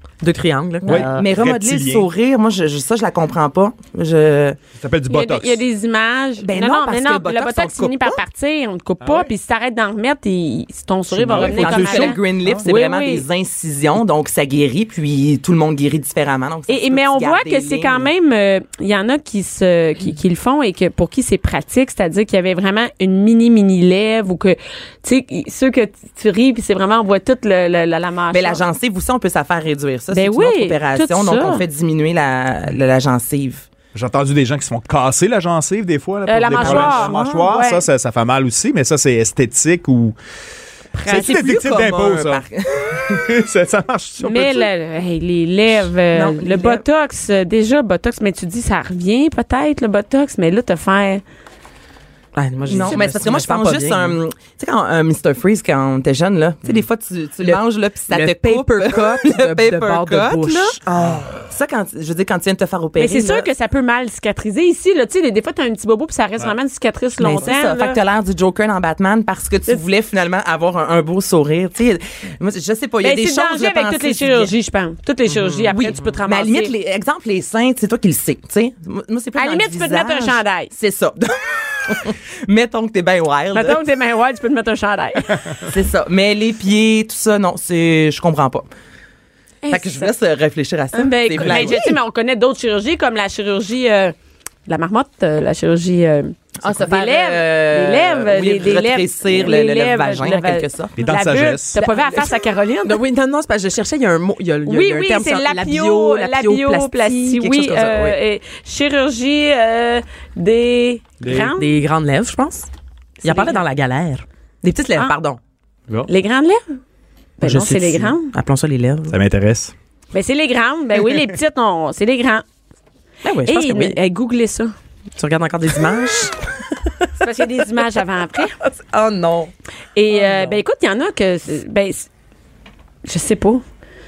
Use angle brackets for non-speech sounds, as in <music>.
Deux triangles. là. Ouais. Ah. Mais remodeler le reptilien. sourire, moi je, je- ça je la comprends pas. Je Ça s'appelle du Il y, a des, botox. il y a des images. Ben non, parce mais que le botox, le on botox le coupe finit par pas. Ah partir. On ne coupe pas, puis si t'arrêtes d'en remettre, il- ton sourire va marrant. revenir Dans comme le show avant. show Green Lift, c'est Oui, vraiment oui. des incisions, donc ça guérit, puis tout le monde guérit différemment. Donc ça se Et, et- peut mais que on tu voit gardes que des c'est lignes. quand même, euh, il y en a qui se, qui, qui le font et que pour qui c'est pratique, c'est-à-dire qu'il y avait vraiment une mini mini lèvre ou que, tu sais, ceux que tu- tu ris puis c'est vraiment on voit toute le, le- la la mâchoire. Mais Ben, la gencive aussi, on peut s'en faire réduire. Ça, Ben c'est oui, une autre opération. tout Donc, ça. on fait diminuer la, la, la gencive. J'ai entendu des gens qui se font casser la gencive des fois. là, pour Euh, la des mâchoire. problèmes de mâchoire, Ouais. ça, ça, ça fait mal aussi, mais ça, c'est esthétique ou. <laughs> C'est-tu détective d'impôt, ça? par- ça, ça marche sur mais le... le- hey, les lèvres, euh, Non, le les lèvres. botox, euh, déjà botox, mais tu dis ça revient peut-être le botox, mais là te faire Ah, moi, j'ai- Non, je mais me- c'est parce que moi, me je sens pense pas juste bien. Mm. un. Tu sais, quand un Mr. Freeze, quand t'es jeune, là, tu sais, des fois, tu, tu Le- le manges, là, puis ça le te coupe. paper <laughs> cut Le de, de paper bord de cut, bouche. là. Ah. Ça, quand, je veux dire, quand tu viens de te faire opérer. Mais c'est sûr là, Ben, que ça peut mal cicatriser ici. Là, tu sais, des- des fois, t'as un petit bobo puis ça reste vraiment une cicatrice Mais longtemps. c'est ça. là. Fait que t'as l'air du Joker dans Batman parce que tu voulais finalement avoir un, un beau sourire. Tu sais, moi, je sais pas, il y a Ben, des c'est choses. le danger de avec penser toutes les du bien. chirurgies, je pense. Toutes les chirurgies, après, tu peux te Mais à ramasser. la limite, les, exemple, les seins, c'est toi qui le sais, tu sais. Moi, moi, c'est plus À la dans le limite, tu peux te visage. mettre un chandail. C'est ça. <laughs> Mettons que t'es bien wild. Mettons que t'es mains wild, tu peux te mettre <laughs> un chandail. C'est ça. Mais les pieds, tout ça, non, c'est, je comprends pas. fait que je vous laisse euh, réfléchir à ça. Ben, C'est écoute, plein. ben, je sais, mais on connaît d'autres chirurgies comme la chirurgie euh, de la marmotte, euh, la chirurgie euh, Ah, ça des fait, lèvres, euh, des lèvres, oui, les- des lèvres, rétrécir le- les le- le lèvres, vagin, le en va- quelque sorte. Les dents de la bulle. sagesse. T'as pas vu la face à Caroline? Non, oui, non, non, c'est parce que je cherchais, il y a un mot, il y a, il y a- il Oui, y a un oui, terme c'est sur la bio, la bioplastie, quelque oui, chose comme ça, euh, et chirurgie euh, des Des- grandes, Des grandes lèvres, je pense. Il en les parlait dans la galère. Des petites lèvres, Ah. pardon. les grandes lèvres. Ben Je non, sais c'est les plus. grandes. Appelons ça les lèvres. Ça m'intéresse. Ben c'est les grandes. <laughs> Ben oui, les petites, non, c'est les grandes. Ben oui, je pense Et que oui. googlez ça. Tu regardes encore des images? <laughs> C'est parce qu'il y a des images avant-après. Ah, oh non. Et Oh, euh, ben écoute, il y en a que c'est- ben c'est- je sais pas.